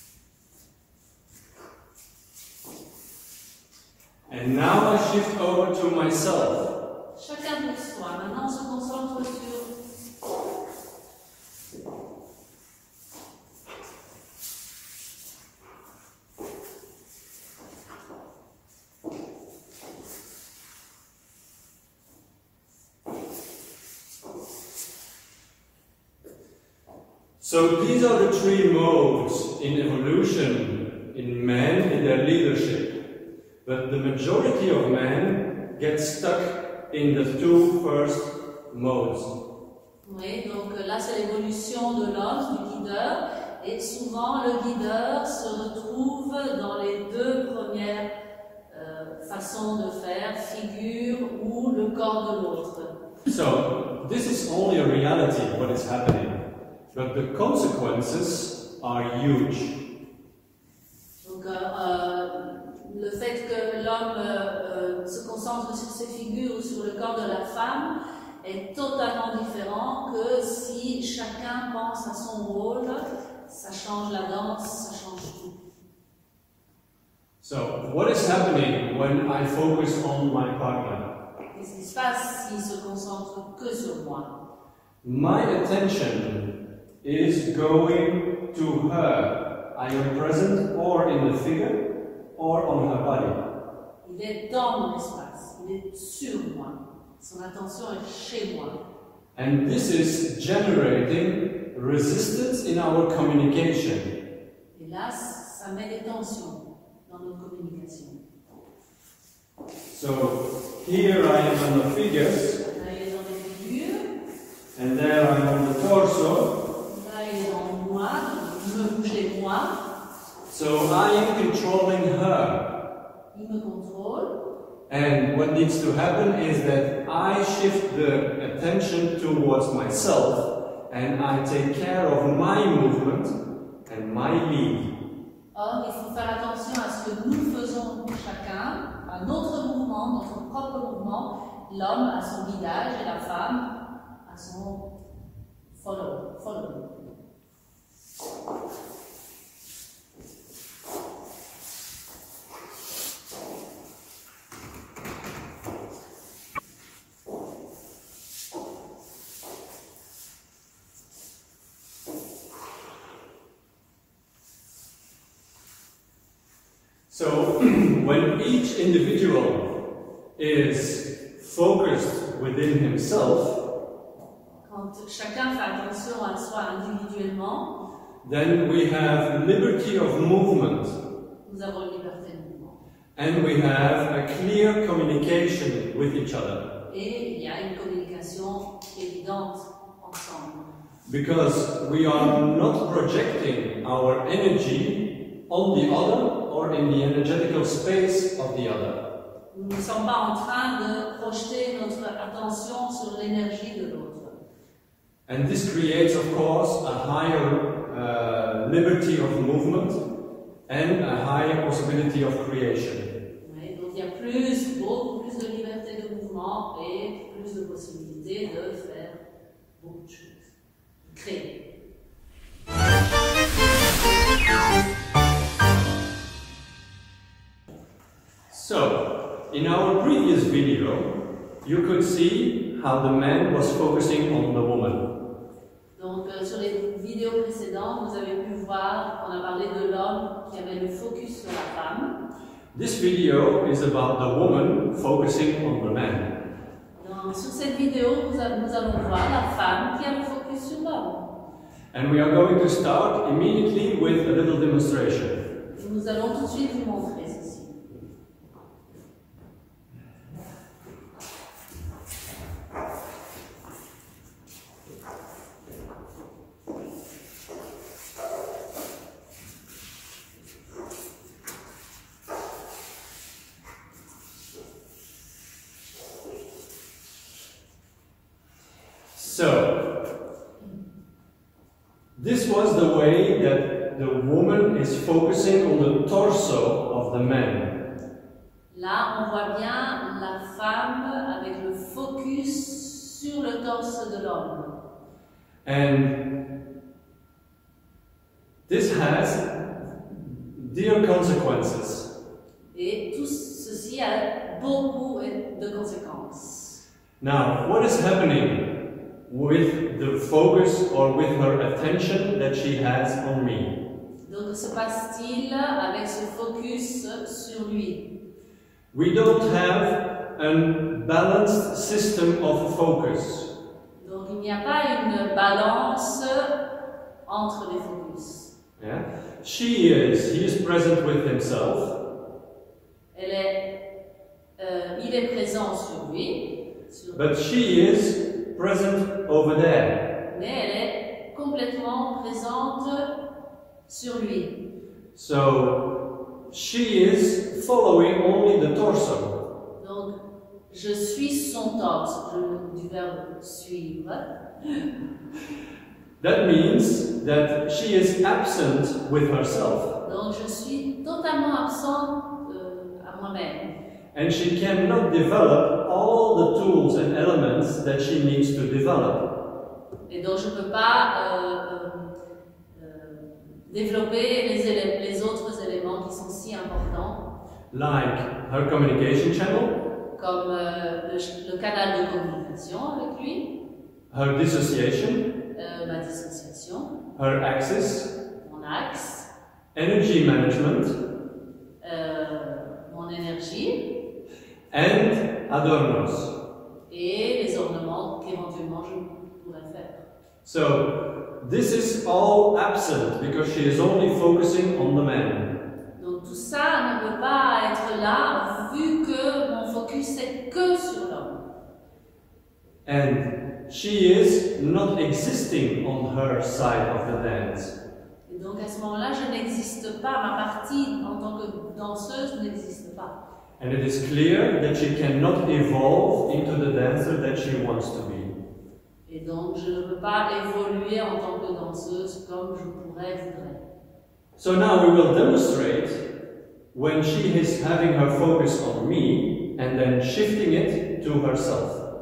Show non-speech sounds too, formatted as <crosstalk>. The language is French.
And now I shift over to myself. Chacun pour soi. Maintenant, on se concentre sur So these are the three modes in evolution in men in their leadership. But the majority of men get stuck in the two first modes. Oui, donc là c'est l'évolution de l'homme, du leader, et souvent le leader se retrouve dans les deux premières euh, façons de faire, figure ou le corps de l'autre. So this is only a reality what is happening. But the consequences are huge. Donc euh, euh, le fait que l'homme euh, euh, se concentre sur ses figures ou sur le corps de la femme est totalement différent que si chacun pense à son rôle, ça change la danse, ça change tout. So what is happening when I focus on my partner? Qu'est-ce qui se passe s'il se concentre que sur moi? My attention is going to her. I am present or in the figure or on her body. Il est dans mon espace, il est sur moi, son attention est chez moi. And this is generating resistance in our communication. Et là, ça met des tensions dans notre communication. So here I am on the figures, Là, il est dans les figures, and there I'm on the torso. là, il est dans moi, donc il me bouger moi, So I am controlling her. il me contrôle. And what needs to happen is that I shift the attention towards myself and I take care of my movement and my lead. Or, il faut faire attention à ce que nous faisons chacun, à notre mouvement, notre propre mouvement. L'homme a son guidage et la femme a son follow. follow. So <clears throat> when each individual is focused within himself, Quand chacun fait attention à soi individuellement, then we have liberty of movement nous avons une liberté de mouvement. and we have a clear communication with each other. Et il y a une communication évidente ensemble. Because we are not projecting our energy on the other or in the energetical space of the other. Nous ne sommes pas en train de projeter notre attention sur l'énergie de l'autre. And this creates, of course, a higher uh, liberty of movement and a higher possibility of creation. Oui, donc il y a plus, beaucoup plus de liberté de mouvement et plus de possibilités de faire beaucoup de choses, de créer. In our previous video, you could see how the man was focusing on the woman. Donc euh, sur les vidéos précédentes, vous avez pu voir qu'on a parlé de l'homme qui avait le focus sur la femme. This video is about the woman focusing on the man. Dans- sur cette vidéo, nous, a- nous allons voir la femme qui a le focus sur l'homme. And we are going to start immediately with a little demonstration. Et nous allons tout de suite vous montrer ceci. So, this was the way that the woman is focusing on the torso of the man. Là, on voit bien la femme avec le focus sur le torse de l'homme. And this has dear consequences. Et tout ceci a beaucoup de conséquences. Now, what is happening with the focus or with her attention that she has on me? Donc, se passe-t-il avec ce focus sur lui? We don't have a balanced system of focus. Donc, il n'y a pas une balance entre les focus. Yeah? She is, he is present with himself, Elle est, euh, il est présent sur lui, sur- but she is present over there. mais elle est complètement présente sur lui. So she is following only the torso. Donc, je suis son torse, je- du verbe suivre. That means that she is absent with herself, Donc, je suis totalement absente euh, à moi-même. and she cannot develop all the tools and elements that she needs to develop. Et donc, je ne peux pas euh, euh, euh, développer les, les autres éléments qui sont si importants, Like her communication channel, comme euh, le, le canal de communication avec lui, her dissociation, euh, ma dissociation, her axis, mon axe, energy management, euh, mon énergie and adornos. et les ornements qu'éventuellement je pourrais faire. So this is all absent because she is only focusing on the man. Ça ne peut pas être là vu que mon focus est que sur l'homme. And she is not existing on her side of the dance. Et donc à ce moment-là, je n'existe pas, ma partie en tant que danseuse n'existe pas. And it is clear that she cannot evolve into the dancer that she wants to be. Et donc je ne peux pas évoluer en tant que danseuse comme je pourrais, voudrais. So now we will demonstrate when she is having her focus on me and then shifting it to herself.